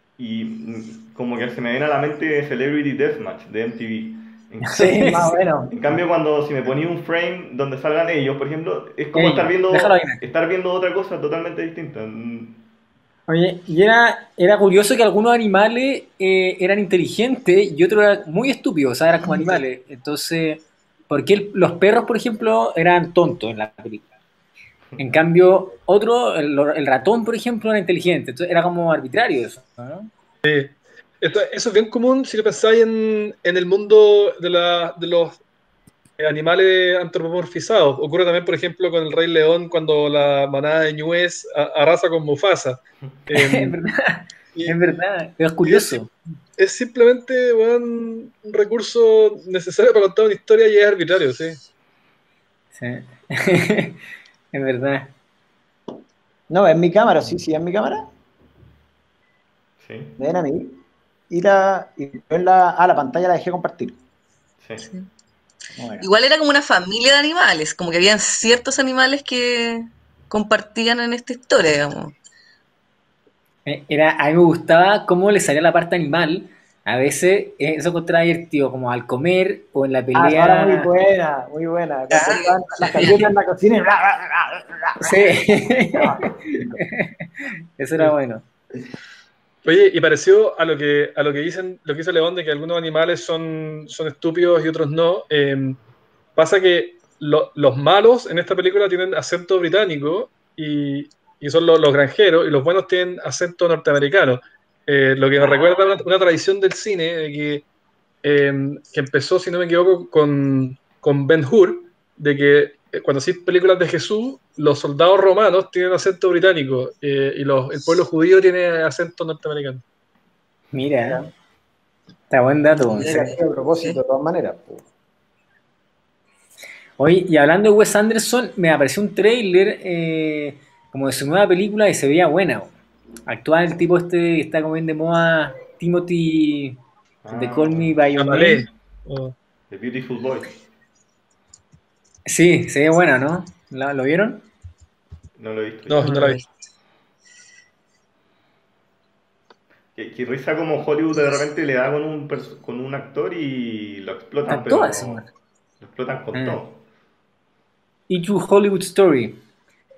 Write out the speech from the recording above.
y como que se me viene a la mente Celebrity Deathmatch de MTV. En, sí, más bueno. En cambio, cuando si me ponía un frame donde salgan ellos, por ejemplo, es como estar viendo estar viendo otra cosa totalmente distinta. Mm. Oye, y era, era curioso que algunos animales eh, eran inteligentes y otros eran muy estúpidos, o sea, eran como animales. Entonces, porque los perros, por ejemplo, eran tontos en la película. En cambio, otro, el, ratón, por ejemplo, era inteligente. Entonces era como arbitrario eso, ¿no? Sí. Eso es bien común si lo pensáis en, en el mundo de, la, de los animales antropomorfizados. Ocurre también, por ejemplo, con el Rey León cuando la manada de ñues arrasa con Mufasa. es verdad, es verdad, es curioso es simplemente un recurso necesario para contar una historia y es arbitrario, sí. Sí, es verdad. No, es mi cámara, sí, sí, es mi cámara. Sí. Ven a mí. Y la, y la, ah, la pantalla la dejé compartir. Sí. Bueno. Igual era como una familia de animales, como que habían ciertos animales que compartían en esta historia, digamos. Eh, Era, a mí me gustaba cómo le salía la parte animal. A veces eh, eso encontraba divertido, como al comer o en la Ah, pelea. muy buena, muy buena. Ah. las galletas en la cocina y bla, bla, bla, bla, bla. Sí. Eso era bueno. Oye, y parecido a lo que a lo que dicen, lo que dice León de que algunos animales son, son estúpidos y otros no, eh, pasa que lo- los malos en esta película tienen acento británico y, y son los, granjeros, y los buenos tienen acento norteamericano. Eh, lo que me recuerda una, tradición del cine de que, eh, que empezó, si no me equivoco, con, con Ben Hur, de que cuando hacís películas de Jesús, los soldados romanos tienen acento británico eh, y los, el pueblo judío tiene acento norteamericano. Mira. Está buen dato. Mira, sí, a propósito, de todas maneras. po. Oye, y hablando de Wes Anderson, me apareció un trailer eh, como de su nueva película y se veía buena. Actúa el tipo este que está como bien de moda, Timothy de Ah, Call Me By Your. Name. Oh. The Beautiful Boy. Sí, se ve buena, ¿no? ¿La- ¿Lo vieron? No lo he visto. No, no la vi. Qué, qué risa como Hollywood de repente le da con un, con un actor y lo explotan, pero todas, man. lo explotan con Ah. todo. Y True Hollywood Story.